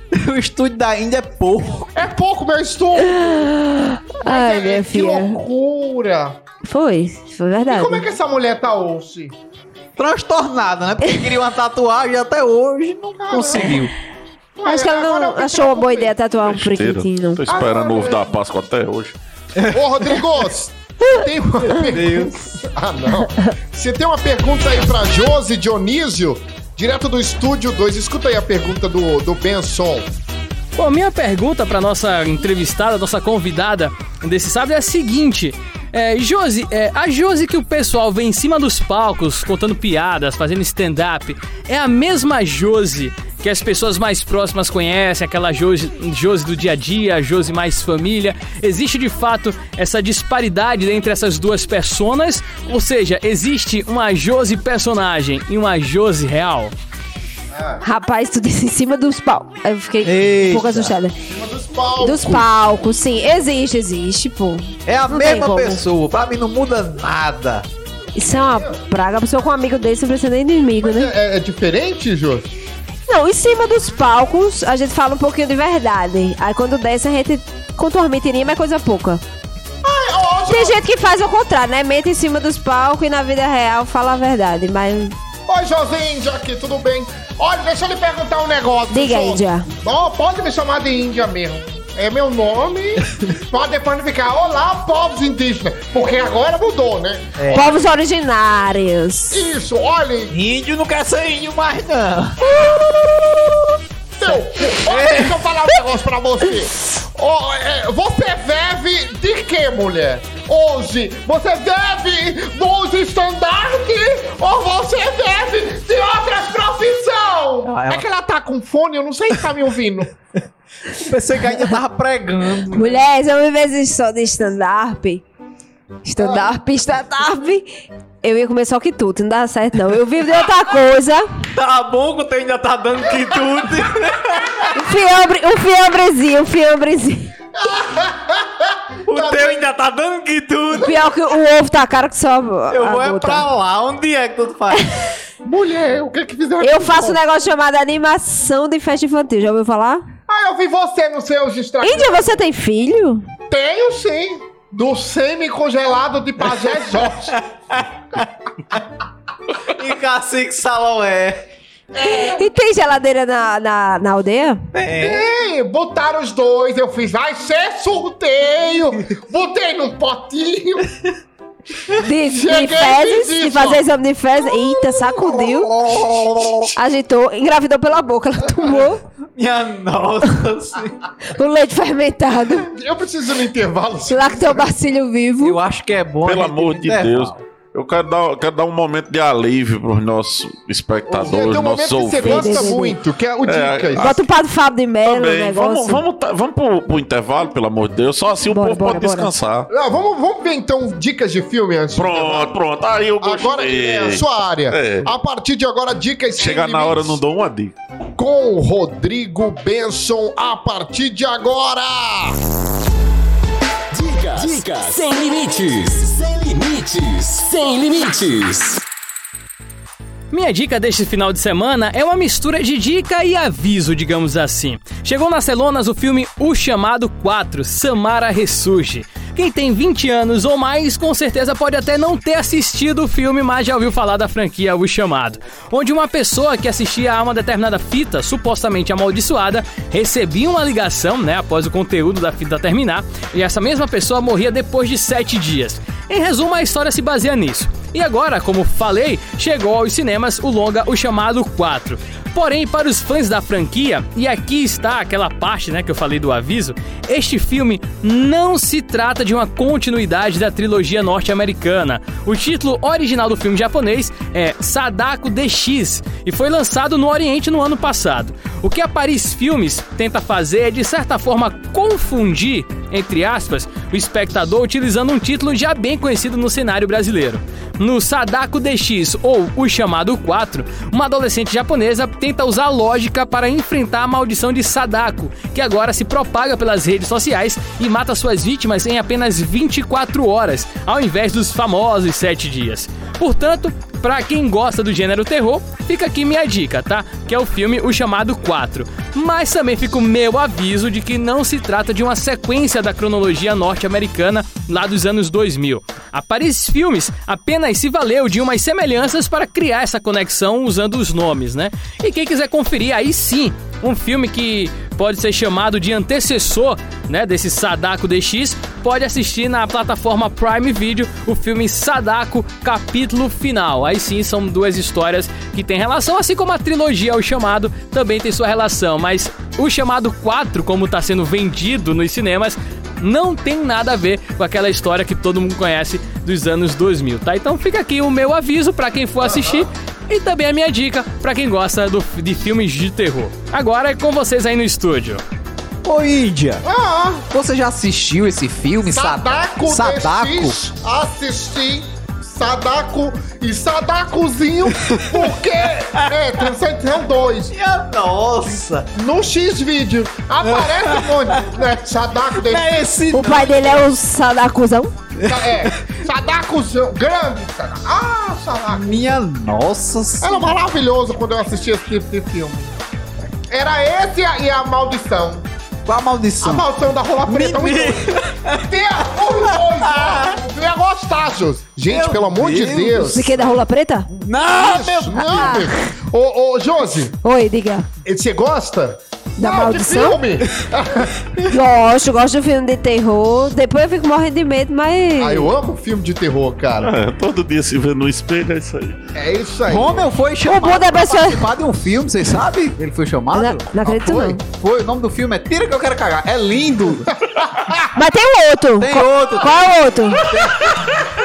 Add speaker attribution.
Speaker 1: o estúdio da Índia é pouco.
Speaker 2: É pouco meu estudo!
Speaker 3: Ai,
Speaker 2: É,
Speaker 3: minha
Speaker 2: que
Speaker 3: filha.
Speaker 2: loucura!
Speaker 3: Foi, foi
Speaker 2: E
Speaker 3: verdade.
Speaker 2: como é que essa mulher tá hoje?
Speaker 1: Transtornada, né? Porque queria uma tatuagem e até hoje não conseguiu.
Speaker 3: Acho que ela não achou uma boa ideia tatuar um
Speaker 4: Besteira.
Speaker 3: periquitinho.
Speaker 4: Tô esperando o ovo da Páscoa até hoje.
Speaker 2: é Ô, Rodrigos! Tem uma pergunta- Ah, não. Você tem uma pergunta aí pra Josi Dionísio, direto do Estúdio 2. Escuta aí a pergunta do, do Benson.
Speaker 5: Bom, minha pergunta para nossa entrevistada, nossa convidada desse sábado é a seguinte. É, Josi, é, a Josi que o pessoal vê em cima dos palcos, contando piadas, fazendo stand-up, é a mesma Josi que as pessoas mais próximas conhecem, aquela Josi, Josi do dia a dia, a Josi mais família. Existe de fato essa disparidade entre essas duas personas? Ou seja, existe uma Josi personagem e uma Josi real?
Speaker 3: Rapaz, tu disse em cima dos palcos. Eu fiquei um
Speaker 1: Eita.
Speaker 3: pouco assustada.
Speaker 2: Dos palcos.
Speaker 3: Dos palcos, sim. Existe, existe, pô.
Speaker 1: É a
Speaker 3: Não tem
Speaker 1: mesma
Speaker 3: como.
Speaker 1: pessoa. Pra mim não muda nada.
Speaker 3: Isso é uma praga. A pessoa com um amigo desse não precisa nem de inimigo, né?
Speaker 2: É, é diferente, Josi?
Speaker 3: Não, em cima dos palcos, a gente fala um pouquinho de verdade. Aí quando desce, a gente conta umas mentirinhas, mas é coisa pouca. Tem gente que faz o contrário, né? Mente em cima dos palcos e na vida real fala a verdade. Mas
Speaker 2: Oi, Josi Índia aqui, tudo bem? Olha, deixa eu lhe perguntar um negócio.
Speaker 3: Diga,
Speaker 2: Josi.
Speaker 3: Índia.
Speaker 2: Ó, pode me chamar de Índia mesmo. É meu nome. pode depois não ficar, olá, povos indígenas. Porque agora mudou, né?
Speaker 3: povos originários.
Speaker 2: Isso, olhem.
Speaker 1: Índio não quer ser índio mais, não.
Speaker 2: Seu cu. Então, Olha, deixa eu falar um negócio pra você. Ó, é, você vive de quê, mulher? Hoje, você vive dos estandartes ou você vive de outras profissões?
Speaker 1: Ah, ela-
Speaker 2: É que ela tá com fone, eu não sei se tá me ouvindo.
Speaker 1: Pensei que a Índia tava pregando.
Speaker 3: Mulheres, eu me vezes só de stand-up. Stand-up, stand-up. Eu ia comer só que tudo, não dá certo não. Eu vivo de outra coisa.
Speaker 1: Tá bom que o teu ainda tá dando quitute.
Speaker 3: Um fiambre, um fiambrezinho, um fiambrezinho.
Speaker 1: o teu ainda tá dando quitute.
Speaker 3: Pior que o ovo tá caro que só a,
Speaker 1: Eu vou
Speaker 3: a
Speaker 1: é
Speaker 3: gota.
Speaker 1: pra lá. Onde é que tu faz?
Speaker 2: mulher, o que que fizeram?
Speaker 3: Eu
Speaker 2: com
Speaker 3: faço um
Speaker 2: você?
Speaker 3: negócio chamado animação de festa infantil. Já ouviu falar?
Speaker 2: Ah, eu vi você nos seus Instagram.
Speaker 3: Índia, você tem filho?
Speaker 2: Tenho sim. Do semi-congelado de Pajé Jorge.
Speaker 1: e assim cacique Salomé.
Speaker 3: E tem geladeira na, na, na aldeia?
Speaker 2: Ei, botaram os dois, eu fiz, vai ser sorteio. Botei num potinho.
Speaker 3: De, de
Speaker 2: Cheguei,
Speaker 3: fezes?
Speaker 2: fiz
Speaker 3: De
Speaker 2: isso.
Speaker 3: fazer exame de fezes? Eita, sacudiu. Agitou, engravidou pela boca. Ela tomou
Speaker 1: Minha nossa senhora.
Speaker 3: o leite fermentado.
Speaker 2: Eu preciso de um intervalo.
Speaker 3: Lactobacilo vivo.
Speaker 1: Eu acho que é bom. a
Speaker 4: Pelo
Speaker 1: gente
Speaker 4: amor
Speaker 1: ter
Speaker 4: de
Speaker 1: intervalo.
Speaker 4: Deus. Eu quero dar, quero dar um momento de alívio pros nossos espectadores,
Speaker 2: Tem um momento
Speaker 4: Tá nossos
Speaker 2: que você
Speaker 4: ouvintes.
Speaker 2: gosta muito, que é o Dicas.
Speaker 3: Bota o padre Fábio de Melo no
Speaker 4: Também.
Speaker 3: negócio.
Speaker 4: Vamos, vamos, tá- vamos pro, pro intervalo, pelo amor de Deus. Só assim
Speaker 3: Bora,
Speaker 4: o povo
Speaker 3: bora,
Speaker 4: pode
Speaker 3: bora.
Speaker 4: descansar.
Speaker 2: Ah, vamos, vamos ver então dicas de filme antes.
Speaker 4: Pronto, pronto. Aí eu gostei.
Speaker 2: Agora é a sua área.
Speaker 4: É.
Speaker 2: A partir de agora, dicas sem
Speaker 4: Chegar na
Speaker 2: limites
Speaker 4: hora não dou uma dica.
Speaker 2: Com Rodrigo Benson, a partir de agora.
Speaker 6: Dicas, dicas sem limites, sem limites, sem limites.
Speaker 5: Minha dica deste final de semana é uma mistura de dica e aviso, digamos assim. Chegou nas celonas o filme O Chamado 4, Samara Ressurge. Quem tem 20 anos ou mais, com certeza pode até não ter assistido o filme, mas já ouviu falar da franquia O Chamado, onde uma pessoa que assistia a uma determinada fita supostamente amaldiçoada recebia uma ligação, né, após o conteúdo da fita terminar, e essa mesma pessoa morria depois de 7 dias. Em resumo, a história se baseia nisso. E agora, como falei, chegou aos cinemas o longa O Chamado 4. Porém, para os fãs da franquia, e aqui está aquela parte né, que eu falei do aviso, este filme não se trata de uma continuidade da trilogia norte-americana. O título original do filme japonês é Sadako DX e foi lançado no Oriente no ano passado. O que a Paris Filmes tenta fazer é, de certa forma, confundir, entre aspas, o espectador utilizando um título já bem conhecido no cenário brasileiro. No Sadako DX, ou O Chamado 4, uma adolescente japonesa tenta tenta usar a lógica para enfrentar a maldição de Sadako, que agora se propaga pelas redes sociais e mata suas vítimas em apenas 24 horas, ao invés dos famosos 7 dias. Portanto, pra quem gosta do gênero terror, fica aqui minha dica, tá? Que é o filme O Chamado 4. Mas também fica o meu aviso de que não se trata de uma sequência da cronologia norte-americana lá dos anos 2000. A Paris Filmes apenas se valeu de umas semelhanças para criar essa conexão usando os nomes, né? E quem quiser conferir, aí sim, um filme que pode ser chamado de antecessor, né, desse Sadako DX, pode assistir na plataforma Prime Video o filme Sadako Capítulo Final. Aí sim são duas histórias que têm relação, assim como a trilogia O Chamado também tem sua relação, mas O Chamado 4, como está sendo vendido nos cinemas, não tem nada a ver com aquela história que todo mundo conhece dos anos 2000, tá? Então fica aqui o meu aviso para quem for assistir e também a minha dica para quem gosta do- de filmes de terror. Agora é com vocês aí no estúdio.
Speaker 1: Ô, Índia,
Speaker 2: Ah!
Speaker 1: você já assistiu esse filme?
Speaker 2: Sadako,
Speaker 1: Sadako?
Speaker 2: DX, assisti Sadako e Sadakozinho, porque é, tem sempre são dois.
Speaker 1: Nossa!
Speaker 2: No X-Vídeo aparece um monte, né? Sadako DX,
Speaker 1: É esse
Speaker 3: O pai dele é o Sadakuzão.
Speaker 2: é, Sadakozão, grande Sadako. Ah, Sadako.
Speaker 1: Minha nossa senhora.
Speaker 2: Era maravilhoso quando eu assistia esse tipo de filme. Era esse e a, e a maldição.
Speaker 1: Qual a
Speaker 2: A
Speaker 1: maldição?
Speaker 2: maldição da rola preta. um e dois. Tem a- um e dois, ó. Tu ia gostar, Jus. Gente,
Speaker 1: Meu
Speaker 2: pelo amor de
Speaker 1: Deus.
Speaker 2: Deus.
Speaker 3: Você quer da rola preta?
Speaker 1: Não, meu...
Speaker 2: Não, meu. Tá Ô, ô, Josi,
Speaker 3: Oi, diga.
Speaker 2: você gosta?
Speaker 3: Da
Speaker 2: Não, de
Speaker 3: maldição?
Speaker 2: filme.
Speaker 3: Gosto, gosto de filme de terror. Depois eu fico morrendo de medo, mas.
Speaker 2: Ah, eu amo filme de terror, cara.
Speaker 4: É, todo dia se vê no espelho, é isso aí.
Speaker 2: É isso aí.
Speaker 1: Rommel foi chamado
Speaker 3: bom da
Speaker 1: pra
Speaker 3: pessoa-
Speaker 1: participar de um filme, vocês sabem? Ele foi chamado?
Speaker 3: Não- não acredito,
Speaker 1: foi?
Speaker 3: não.
Speaker 1: Foi, o nome do filme é Tira que eu quero cagar. É lindo.
Speaker 3: Mas tem um outro.
Speaker 1: Tem
Speaker 3: Qual-
Speaker 1: outro.
Speaker 3: Qual é o outro?